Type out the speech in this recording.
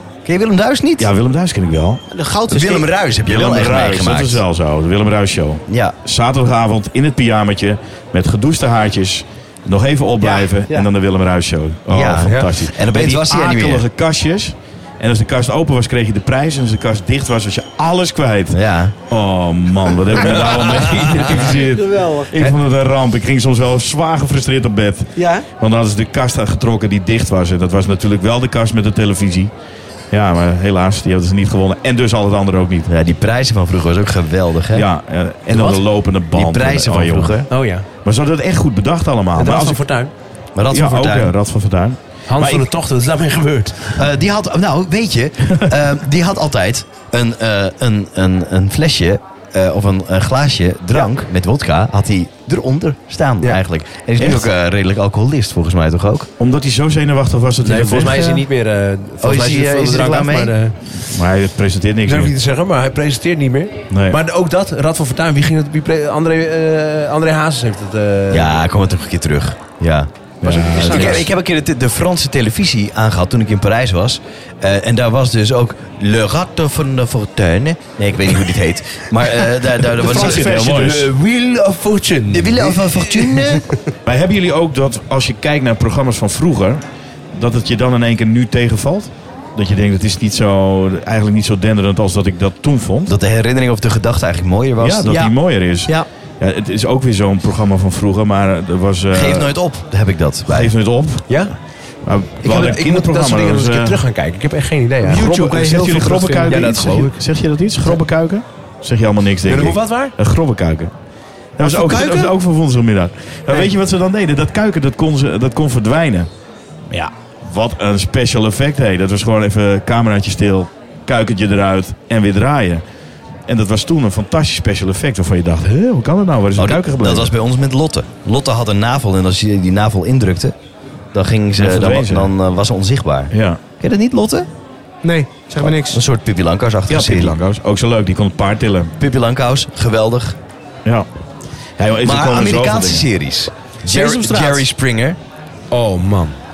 Ken je Willem Duis niet? Ja, Willem Duis ken ik wel. De goudvis. Willem Ruis heb je wel echt meegemaakt. dat is wel zo. De Willem Ruis Show. Ja. Zaterdagavond in het pyjamaatje met gedoeste haartjes. Nog even opblijven Ja, ja. en dan de Willem Ruis Show. Oh, Ja, fantastisch. ja. En opeens Met die was hij er niet meer. akelige kastjes. En als de kast open was, kreeg je de prijs. En als de kast dicht was, was je alles kwijt. Ja. Oh man, wat heb ik me daar allemaal mee geïdentificeerd. Geweldig. Ik vond het een ramp. Ik ging soms wel zwaar gefrustreerd op bed. Ja? Want dan hadden ze de kast getrokken die dicht was. En dat was natuurlijk wel de kast met de televisie. Ja, maar helaas, die hadden ze niet gewonnen. En dus al het andere ook niet. ja, die prijzen van vroeger was ook geweldig, hè? Ja, eh, en dan Wat? de lopende band. Die prijzen Oh, van joh. vroeger. Oh ja. Maar ze hadden het echt goed bedacht allemaal. Maar als ik- Fortuin. Maar dat ja, van ook, Fortuyn. ja, Rad van Fortuyn. Hans Maar van ik- de Tocht, wat is daarmee gebeurd? Eh, die had, nou weet je, eh, die had altijd een, eh, een, een, een flesje eh, of een, een glaasje drank met wodka, had hij eronder staan Ja. eigenlijk. En is nu Echt? ook eh, redelijk alcoholist volgens mij toch ook? Omdat hij zo zenuwachtig was dat hij Nee, dat volgens mij is weg- hij niet meer... eh is volgens mij is hij, hij eh, van is de hij er drank klaar af, mee? maar... eh, Maar hij presenteert Ik niks durf meer. niet te zeggen, maar hij presenteert niet meer. Nee. Maar ook dat, Rad van Fortuin, wie ging het? Wie pre- André, eh, André Hazes heeft het. eh, ja, kom maar toch een keer terug. Ja. Eh, bizar. ik, heb- ik heb een keer de, de Franse televisie aangehad toen ik in Parijs was. Eh, en daar was dus ook Le Ratte van de Fortune. Nee, ik weet niet hoe dit heet. Maar eh, daar, daar, daar was Franse heel versie mooi. dus. The Wheel of Fortune. De Wille van Fortune. Maar hebben jullie ook dat als je kijkt naar programma's van vroeger, dat het je dan in één keer nu tegenvalt? Dat je denkt, het is niet zo, eigenlijk niet zo denderend als dat ik dat toen vond. Dat de herinnering of de gedachte eigenlijk mooier was. ja, dat die mooier is. Ja. Ja, het is ook weer zo'n programma van vroeger, maar eh, er was... eh, Geef nooit op, Oh, heb ik dat bij. Geef nooit op. Ja? Maar we Ik, hadden heb, een ik moet dat kinderprogramma. soort dingen nog eens dat een was, keer terug gaan kijken. Ik heb echt geen idee. eh, eigenlijk. grobbe- Robben- Zegt jullie heel veel grobbekuiken? Ja, dat iets? Zeg geloof je- ik. Zeg je dat iets? Grobbekuiken? Zeg je allemaal niks, denk ik. Hoe wat waar? Een grobbekuiken. Dat was, voor ook, dat kuiken? was ook van woensdagmiddag. Maar weet je wat ze dan deden? Dat kuiken, dat kon, ze, dat kon verdwijnen. Maar ja, wat een special effect, hé. Dat was gewoon even cameraatje stil, kuikentje eruit en weer draaien. En dat was toen een fantastisch special effect waarvan je dacht, "Hè, hoe kan dat nou? Waar is een Oh, dat, kuiken gebleven? dat was bij ons met Lotte. Lotte had een navel en als je die navel indrukte, dan, ging Dan ze, dan, verdween wa- ze. dan eh, was ze onzichtbaar. Ja, Ken je dat niet, Lotte? Nee, zeg maar niks. Een soort Pippi Lankhuis-achtige ja Pippi serie. Langhuis. Ook zo leuk, die kon het paard tillen. Pippi Lankhuis, geweldig. Ja. Hey, joh, is- er maar komen zoveel Amerikaanse dingen. series. Jerry, Sesamstraat. Jerry Springer. Oh man.